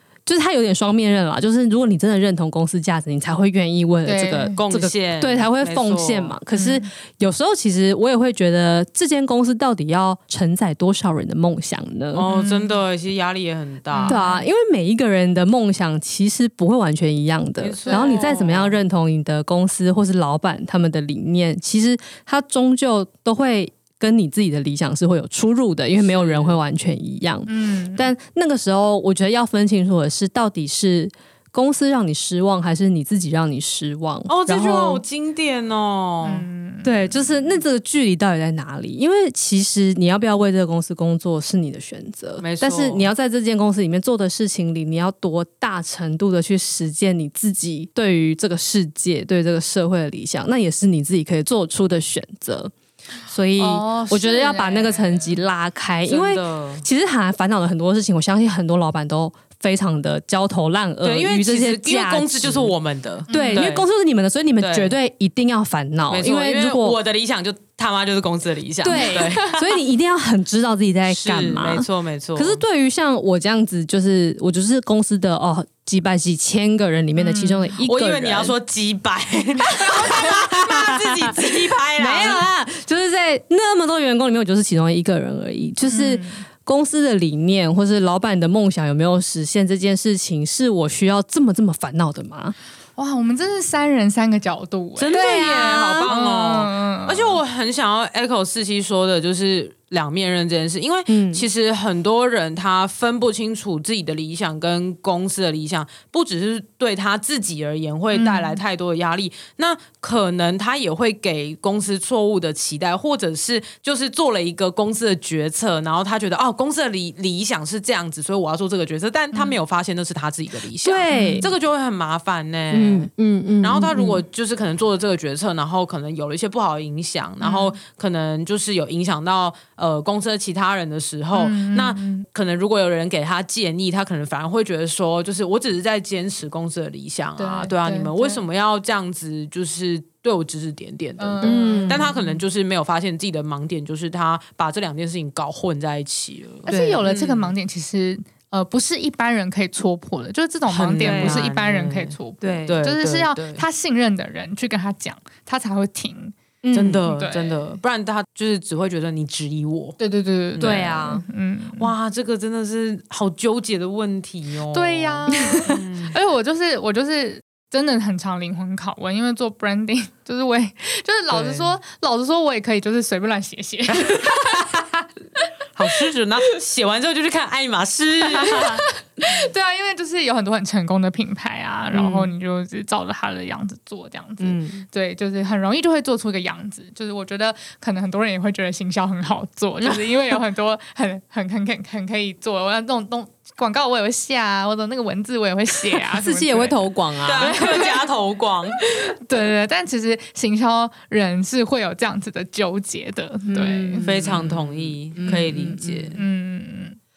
就是他有点双面刃啦，就是如果你真的认同公司价值，你才会愿意为了这个贡这个献对，才会嗯没奉错嗯献嘛。可是有时候其实我也会觉得，这间公司到底要承载多少人的梦想呢？哦，真的，其实压力也很大。嗯对啊，因为每一个人的梦想其实不会完全一样的没。错然后你再怎么样认同你的公司或是老板他们的理念，其实它终究都会跟你自己的理想是会有出入的，因为没有人会完全一样。嗯，但那个时候，我觉得要分清楚的是，到底是公司让你失望，还是你自己让你失望。哦，这句然话后嗯好经典哦。对，就是那这个距离到底在哪里？因为其实你要不要为这个公司工作是你的选择，没错但是你要在这间公司里面做的事情里，你要多大程度的去实践你自己对于这个世界、对这个社会的理想，那也是你自己可以做出的选择。所以哦我觉得是要把那个欸层级拉开，因真为的其实韩寒烦恼了很多事情，我相信很多老板都非常的焦头烂额，对，因为于呃这其些实因为价值公司就是。我们的，对，嗯因为公司就是你们的，所以你们对绝对一定要烦恼，没错，哦因因为如果我的理想就他妈就是公司的理想，对对，所以你一定要很知道自己在是干嘛没。错没错。可是对于像我这样子，就是我就是公司的哦，几百几千个人里面的其中的一个人，我以为你要说鸡 掰， 然后他骂骂自己鸡掰啦，没有啊啦，就是在那么多员工里面，我就是其中一个人而已。就是嗯公司的理念或是老板的梦想有没有实现这件事情，是我需要这么这么烦恼的吗？哇，我们真是三人三个角度、欸，真的耶，啊好棒哦！嗯，而且我很想要 echo 四七说的，就是两面刃这件事，因嗯为其实很多人他分不清楚自己的理想跟公司的理想，不只是对他自己而言会带嗯来太多的压力，那可能他也会给公司错误的期待，或者是就是做了一个公司的决策，然后他觉得哦，公司的理理想是这样子，所以我要做这个决策，但他没有发现那是他自己的理想，嗯对这个就会很麻烦呢、嗯嗯嗯。然后他如果就是可能做了这个决策，然后可能有了一些不好的影响，然嗯后可能就是有影响到呃公司的其他人的时候，嗯那可能如果有人给他建议，他可能反而会觉得说，就是我只是在坚持公司的理想啊，对对啊，对你们对为什么要这样子，就是对我指指点点等等。嗯，但他可能就是没有发现自己的盲点，就是他把这两件事情搞混在一起了。而且有了这个嗯盲点，其实呃不是一般人可以戳破的，就是这种盲点很不是难一般人欸可以戳破，对对，就是是要对对他信任的人去跟他讲，他才会停。真嗯的对真的，不然他就是只会觉得你质疑我。对对对对对啊，嗯，哇，这个真的是好纠结的问题哦。对呀、 而且我就是我就是真的很常灵魂拷问，因为做 branding 就是我也 就是老实说，老实说我也可以就是随便乱写写，好失 准呢。写完之后就去看爱马仕，对啊，因为就是有很多很成功的品牌啊，然后你就是照着他的样子做这样子，嗯，对，就是很容易就会做出一个样子。就是我觉得可能很多人也会觉得行销很好做，就是因为有很多很很很很很可以做。我要弄弄广告我也会下啊，我的那个文字我也会写 啊，自己也会投。投广啊。对，客家头 光，对对对，但其实行销人是会有这样子的纠结的，对，嗯非常同意，可以嗯理解。嗯